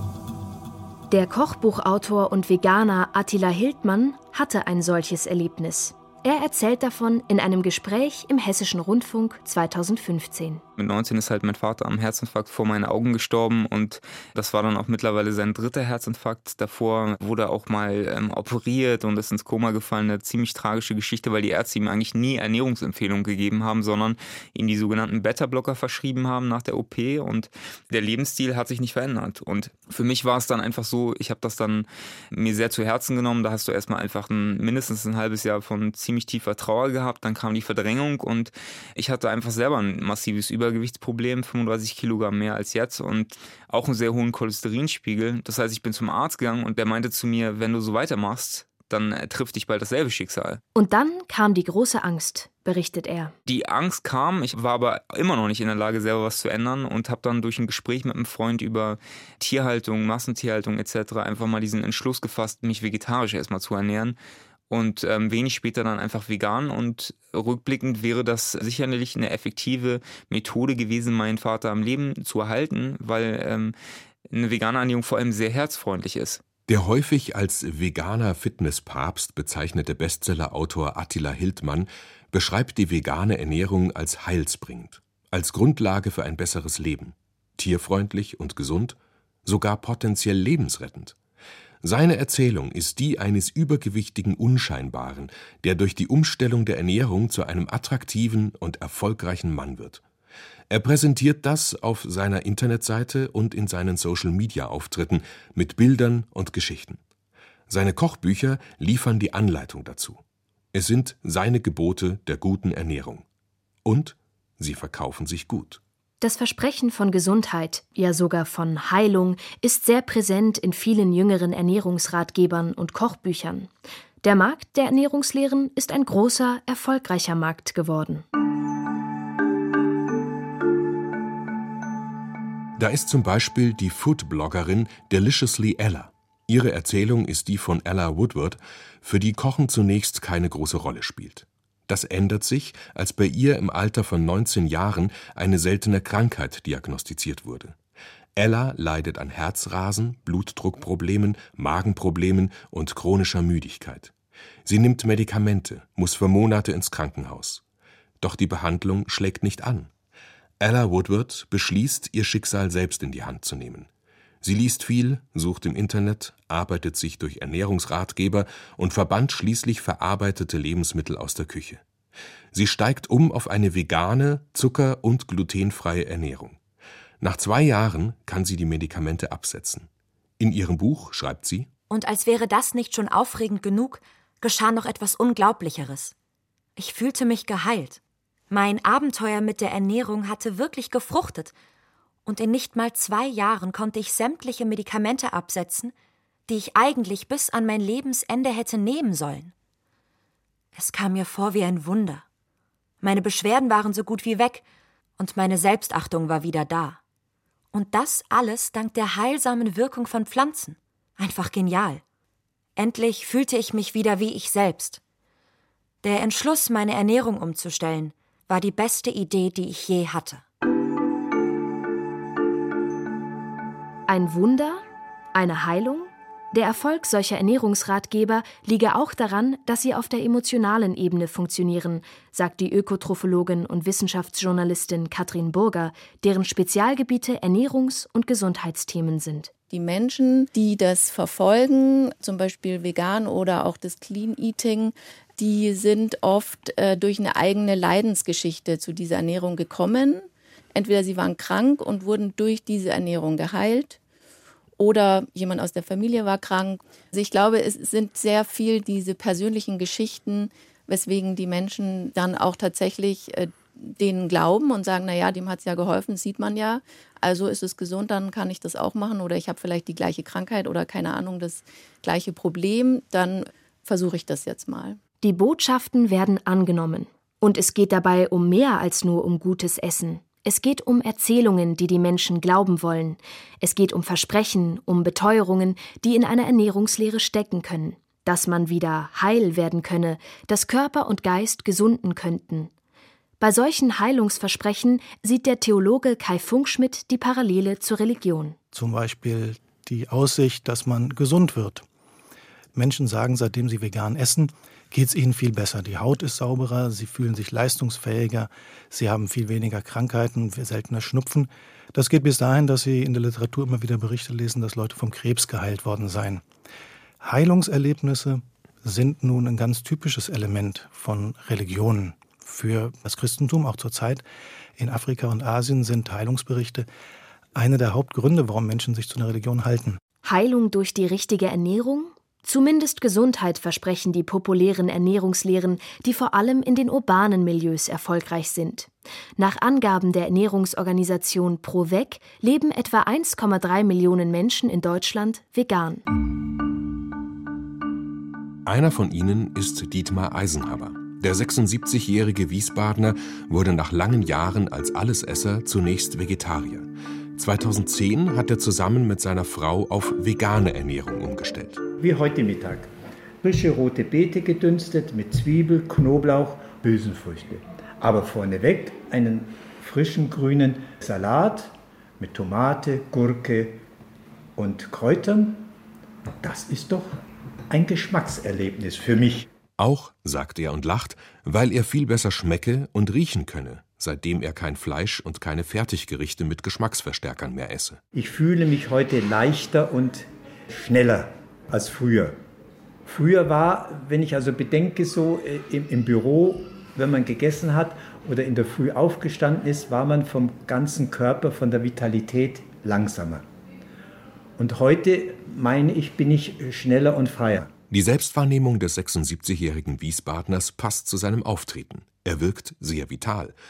Der Kochbuchautor und Veganer Attila Hildmann hatte ein solches Erlebnis. Er erzählt davon in einem Gespräch im Hessischen Rundfunk 2015. Mit 19 ist halt mein Vater am Herzinfarkt vor meinen Augen gestorben und das war dann auch mittlerweile sein dritter Herzinfarkt. Davor wurde er auch mal ähm, operiert und ist ins Koma gefallen. Eine ziemlich tragische Geschichte, weil die Ärzte ihm eigentlich nie Ernährungsempfehlungen gegeben haben, sondern ihm die sogenannten Beta-Blocker verschrieben haben nach der OP und der Lebensstil hat sich nicht verändert. Und für mich war es dann einfach so, ich habe das dann mir sehr zu Herzen genommen. Da hast du erstmal einfach ein, mindestens ein halbes Jahr von ziemlich tiefer Trauer gehabt, dann kam die Verdrängung und ich hatte einfach selber ein massives Übergewichtsproblem, 35 Kilogramm mehr als jetzt und auch einen sehr hohen Cholesterinspiegel. Das heißt, ich bin zum Arzt gegangen und der meinte zu mir, wenn du so weitermachst, dann trifft dich bald dasselbe Schicksal. Und dann kam die große Angst, berichtet er. Die Angst kam, ich war aber immer noch nicht in der Lage, selber was zu ändern und habe dann durch ein Gespräch mit einem Freund über Tierhaltung, Massentierhaltung etc. einfach mal diesen Entschluss gefasst, mich vegetarisch erstmal zu ernähren und ähm, wenig später dann einfach vegan. Und rückblickend wäre das sicherlich eine effektive Methode gewesen, meinen Vater am Leben zu erhalten, weil ähm, eine vegane Ernährung vor allem sehr herzfreundlich ist. Der häufig als veganer Fitnesspapst bezeichnete Bestsellerautor Attila Hildmann beschreibt die vegane Ernährung als heilsbringend, als Grundlage für ein besseres Leben, tierfreundlich und gesund, sogar potenziell lebensrettend. Seine Erzählung ist die eines übergewichtigen Unscheinbaren, der durch die Umstellung der Ernährung zu einem attraktiven und erfolgreichen Mann wird. Er präsentiert das auf seiner Internetseite und in seinen Social-Media-Auftritten mit Bildern und Geschichten. Seine Kochbücher liefern die Anleitung dazu. Es sind seine Gebote der guten Ernährung. Und sie verkaufen sich gut. Das Versprechen von Gesundheit, ja sogar von Heilung, ist sehr präsent in vielen jüngeren Ernährungsratgebern und Kochbüchern. Der Markt der Ernährungslehren ist ein großer, erfolgreicher Markt geworden. Da ist zum Beispiel die Food-Bloggerin Deliciously Ella. Ihre Erzählung ist die von Ella Woodward, für die Kochen zunächst keine große Rolle spielt. Das ändert sich, als bei ihr im Alter von 19 Jahren eine seltene Krankheit diagnostiziert wurde. Ella leidet an Herzrasen, Blutdruckproblemen, Magenproblemen und chronischer Müdigkeit. Sie nimmt Medikamente, muss für Monate ins Krankenhaus. Doch die Behandlung schlägt nicht an. Ella Woodward beschließt, ihr Schicksal selbst in die Hand zu nehmen. Sie liest viel, sucht im Internet, arbeitet sich durch Ernährungsratgeber und verbannt schließlich verarbeitete Lebensmittel aus der Küche. Sie steigt um auf eine vegane, zucker- und glutenfreie Ernährung. Nach zwei Jahren kann sie die Medikamente absetzen. In ihrem Buch schreibt sie Und als wäre das nicht schon aufregend genug, geschah noch etwas Unglaublicheres. Ich fühlte mich geheilt. Mein Abenteuer mit der Ernährung hatte wirklich gefruchtet und in nicht mal zwei Jahren konnte ich sämtliche Medikamente absetzen, die ich eigentlich bis an mein Lebensende hätte nehmen sollen. Es kam mir vor wie ein Wunder. Meine Beschwerden waren so gut wie weg, und meine Selbstachtung war wieder da. Und das alles dank der heilsamen Wirkung von Pflanzen. Einfach genial. Endlich fühlte ich mich wieder wie ich selbst. Der Entschluss, meine Ernährung umzustellen, war die beste Idee, die ich je hatte. Ein Wunder? Eine Heilung? Der Erfolg solcher Ernährungsratgeber liege auch daran, dass sie auf der emotionalen Ebene funktionieren, sagt die Ökotrophologin und Wissenschaftsjournalistin Katrin Burger, deren Spezialgebiete Ernährungs- und Gesundheitsthemen sind. Die Menschen, die das verfolgen, zum Beispiel vegan oder auch das Clean Eating, die sind oft äh, durch eine eigene Leidensgeschichte zu dieser Ernährung gekommen. Entweder sie waren krank und wurden durch diese Ernährung geheilt oder jemand aus der Familie war krank. Also ich glaube, es sind sehr viel diese persönlichen Geschichten, weswegen die Menschen dann auch tatsächlich äh, denen glauben und sagen, naja, dem hat es ja geholfen, sieht man ja. Also ist es gesund, dann kann ich das auch machen. Oder ich habe vielleicht die gleiche Krankheit oder keine Ahnung, das gleiche Problem. Dann versuche ich das jetzt mal. Die Botschaften werden angenommen. Und es geht dabei um mehr als nur um gutes Essen. Es geht um Erzählungen, die die Menschen glauben wollen. Es geht um Versprechen, um Beteuerungen, die in einer Ernährungslehre stecken können. Dass man wieder heil werden könne, dass Körper und Geist gesunden könnten. Bei solchen Heilungsversprechen sieht der Theologe Kai Funkschmidt die Parallele zur Religion. Zum Beispiel die Aussicht, dass man gesund wird. Menschen sagen, seitdem sie vegan essen, geht es ihnen viel besser. Die Haut ist sauberer, sie fühlen sich leistungsfähiger, sie haben viel weniger Krankheiten, seltener Schnupfen. Das geht bis dahin, dass sie in der Literatur immer wieder Berichte lesen, dass Leute vom Krebs geheilt worden seien. Heilungserlebnisse sind nun ein ganz typisches Element von Religionen. Für das Christentum, auch zur Zeit in Afrika und Asien, sind Heilungsberichte eine der Hauptgründe, warum Menschen sich zu einer Religion halten. Heilung durch die richtige Ernährung? Zumindest Gesundheit versprechen die populären Ernährungslehren, die vor allem in den urbanen Milieus erfolgreich sind. Nach Angaben der Ernährungsorganisation ProVec leben etwa 1,3 Millionen Menschen in Deutschland vegan. Einer von ihnen ist Dietmar Eisenhammer. Der 76-jährige Wiesbadener wurde nach langen Jahren als Allesesser zunächst Vegetarier. 2010 hat er zusammen mit seiner Frau auf vegane Ernährung umgestellt. Wie heute Mittag. Frische rote Beete gedünstet mit Zwiebel, Knoblauch, Hülsenfrüchte. Aber vorneweg einen frischen grünen Salat mit Tomate, Gurke und Kräutern. Das ist doch ein Geschmackserlebnis für mich. Auch, sagt er und lacht, weil er viel besser schmecke und riechen könne, seitdem er kein Fleisch und keine Fertiggerichte mit Geschmacksverstärkern mehr esse. Ich fühle mich heute leichter und schneller als früher. Früher war, wenn ich also bedenke, so äh, im, im Büro, wenn man gegessen hat oder in der Früh aufgestanden ist, war man vom ganzen Körper, von der Vitalität langsamer. Und heute, meine ich, bin ich schneller und freier. Die Selbstwahrnehmung des 76-jährigen Wiesbadners passt zu seinem Auftreten. Er wirkt sehr vital.